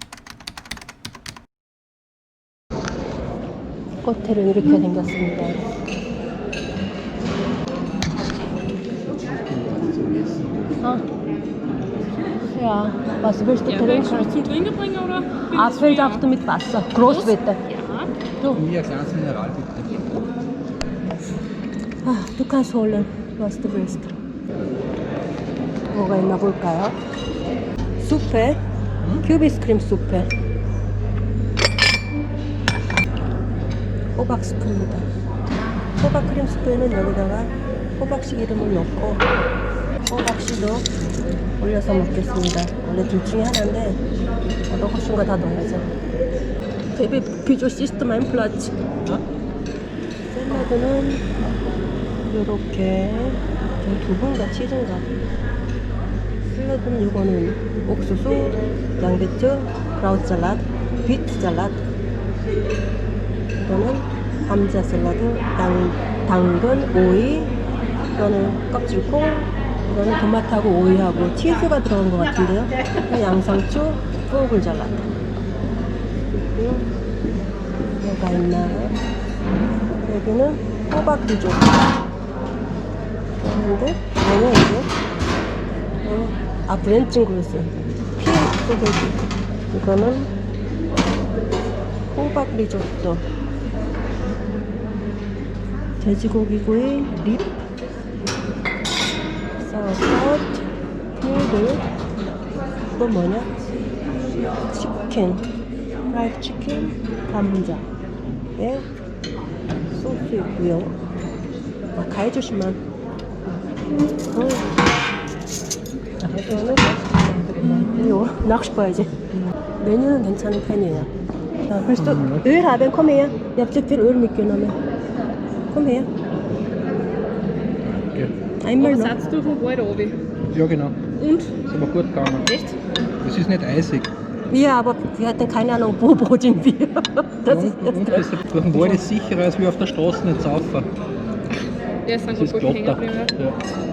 호텔은 이렇게 생겼습니다. Ah. Ja, was willst du Ja, willst du trinken? was zum Trinken bringen oder? Apfelsaft mit Wasser. Groß bitte. Ja. Du, Mir ein kleines 아, holen, was du willst. 뭐가 있나 볼까요? 수페, 큐비스 크림 수페. 호박 스프입니다. 호박 크림 스프에는 여기다가 호박씨 기름을 넣고 호박씨도 올려서 먹겠습니다. 원래 둘 중에 하나인데 어떤 것인가 다 넣어야죠. 베비 비조 시스템 한 플라치. 샐러드는 이렇게 두 분가 치즈인가. 샐러드는 이거는 옥수수, 양배추, 크라우트 샐러드, 비트 샐러드. 이거는 감자 샐러드, 당, 당근, 오이 이거는 껍질콩 이거는 토마토하고 오이하고 치즈가 들어간 것 같은데요. 양상추, 샐러드. 그리고 뭐가 있나요? 여기는 호박 리조 그런데 이게? 어, 아 브랜칭 그루스 피 소세지 이거는 호박 리조또. 돼지고기구이 립. 사우스트 누들. 이건 뭐냐? 치킨. 프라이드 치킨 감자. 에 소스 있고요. 아, 가해주시면 어. 이거는 이거 나고 싶어야지 메뉴는 괜찮은 편이에요 자, 그래서 Öl haben, komm her. Ihr habt so viel Öl mitgenommen. Komm her. Okay. Einmal Aber noch. Satz du vom Wald runter. Ja, genau. Und? Ist aber gut gegangen. Echt? Das ist nicht eisig. Ja, aber wir hatten keine Ahnung, wo, wo sind wir. Das ist und, und das. das durch den Wald ist sicherer als wie auf der Straße nicht saufen. Ja, es sind Das ist gut hängen glatter. geblieben.